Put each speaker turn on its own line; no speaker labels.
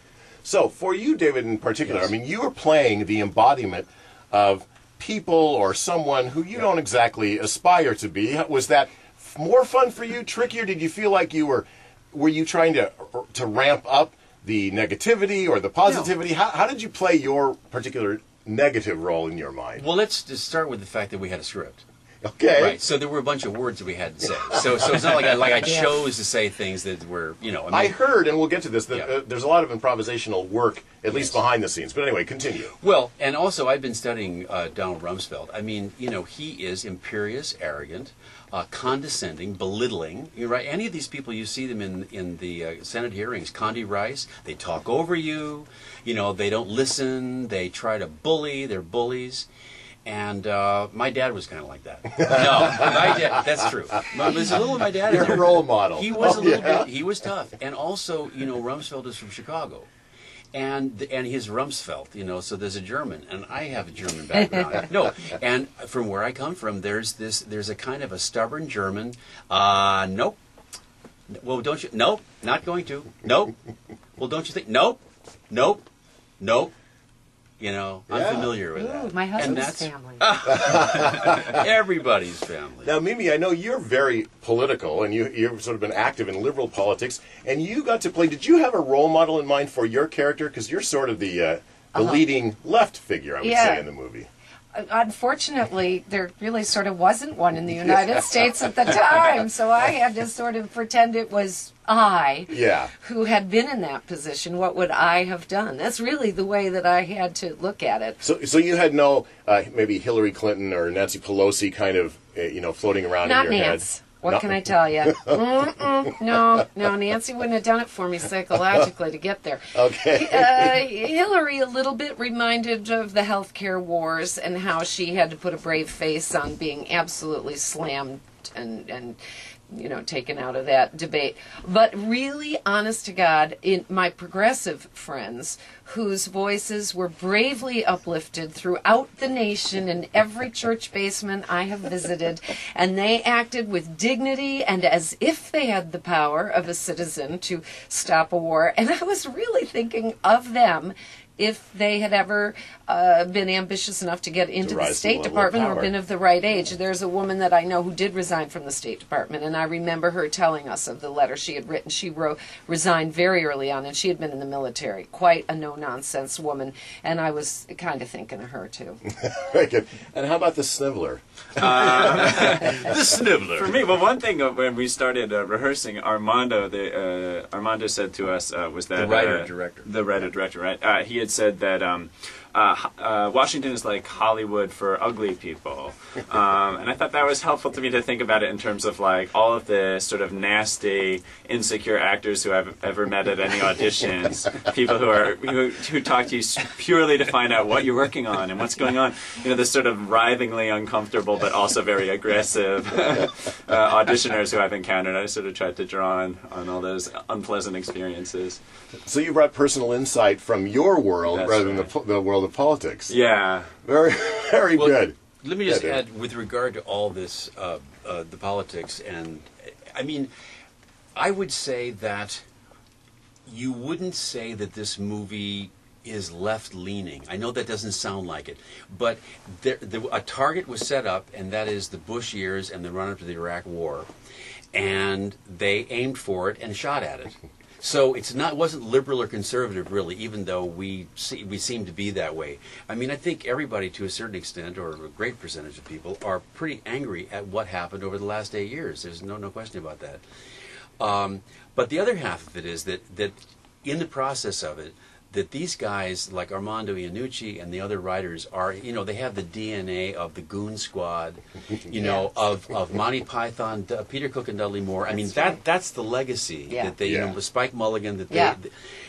So, for you, David, in particular,
Yes.
I mean, you are playing the embodiment of people or someone who you don't exactly aspire to be. Was that more fun for you, trickier? Did you feel like you were, were you trying to to ramp up the negativity or the positivity? How, how did you play your particular negative role in your mind?
Well, let's just start with the fact that we had a script.
Okay.
Right. So there were a bunch of words that we had to say. So so it's not like I like I chose to say things that were you know. I, mean,
I heard, and we'll get to this, that
Yeah.
uh, there's a lot of improvisational work, at least behind the scenes. But anyway, continue.
Well, and also I've been studying uh, Donald Rumsfeld. I mean, you know, he is imperious, arrogant, uh, condescending, belittling. You're right. Any of these people, you see them in in the uh, Senate hearings. Condi Rice, they talk over you. You know, they don't listen. They try to bully. They're bullies. And uh, my dad was kind of like that. No, my dad. That's true. There's a little of my dad.
a role model.
He was
Oh,
a little
yeah.
bit. He was tough, and also, you know, Rumsfeld is from Chicago, and and his Rumsfeld, you know, so there's a German, and I have a German background. no, and from where I come from, there's this, there's a kind of a stubborn German. Uh, nope. Well, don't you? Nope, not going to. Nope. Well, don't you think? Nope. Nope. Nope. You know,
Yeah.
I'm familiar with
Ooh,
that.
my
and
husband's
that's
family.
everybody's family.
Now, Mimi, I know you're very political, and you, you've sort of been active in liberal politics, and you got to play. Did you have a role model in mind for your character? Because you're sort of the uh, the leading left figure, I would
Yeah.
say, in the movie.
Unfortunately, there really sort of wasn't one in the United States at the time, so I had to sort of pretend it was I
Yeah.
who had been in that position. What would I have done? That's really the way that I had to look at it.
So, so you had no uh, maybe Hillary Clinton or Nancy Pelosi kind of uh, you know floating around
Not
in your
Nance.
head.
What can I tell you? Mm-mm, no, no, Nancy wouldn't have done it for me psychologically to get there.
Okay.
Uh, Hillary a little bit reminded of the healthcare wars and how she had to put a brave face on being absolutely slammed and and you know taken out of that debate. But really, honest to God, in my progressive friends whose voices were bravely uplifted throughout the nation in every church basement I have visited, and they acted with dignity and as if they had the power of a citizen to stop a war. And I was really thinking of them if they had ever uh, been ambitious enough to get into the
to the
State
level
Department or been of the right age. There's a woman that I know who did resign from the State Department, and I remember her telling us of the letter she had written. She wrote, resigned very early on, and she had been in the military. Quite a no nonsense woman, and I was kind of thinking of her too.
Very good. And how about the Sniveler?
the sniveler.
For me, well, one thing uh, when we started uh, rehearsing, Armando, the, uh, Armando said to us uh, was that
The writer,
uh,
director.
the writer director, right? Uh, he had said that um, uh, uh, Washington is like Hollywood for ugly people, um, and I thought that was helpful to me to think about it in terms of like all of the sort of nasty, insecure actors who I've ever met at any auditions, people who are who, who talk to you purely to find out what you're working on and what's going on. You know, this sort of writhingly uncomfortable but also very aggressive uh, auditioners who I've encountered. I sort of tried to draw on, on all those unpleasant experiences.
So you brought personal insight from your world
That's
rather than the, the world of politics.
Yeah.
Very, very
Well,
good.
Let me just
Yeah,
add, with regard to all this, uh, uh, the politics, and I mean, I would say that you wouldn't say that this movie is left leaning. I know that doesn't sound like it, but there, the, a target was set up, and that is the Bush years and the run up to the Iraq War, and they aimed for it and shot at it. So it's not wasn't liberal or conservative really, even though we see, we seem to be that way. I mean, I think everybody to a certain extent, or a great percentage of people, are pretty angry at what happened over the last eight years. There's no no question about that. Um, but the other half of it is that that in the process of it, that these guys like Armando Iannucci and the other writers are, you know, they have the DNA of the Goon Squad, you know, of, of Monty Python, D- Peter Cook and Dudley Moore. I mean, that that's the legacy
Yeah.
that they, you know, with Spike Milligan that they,
Yeah.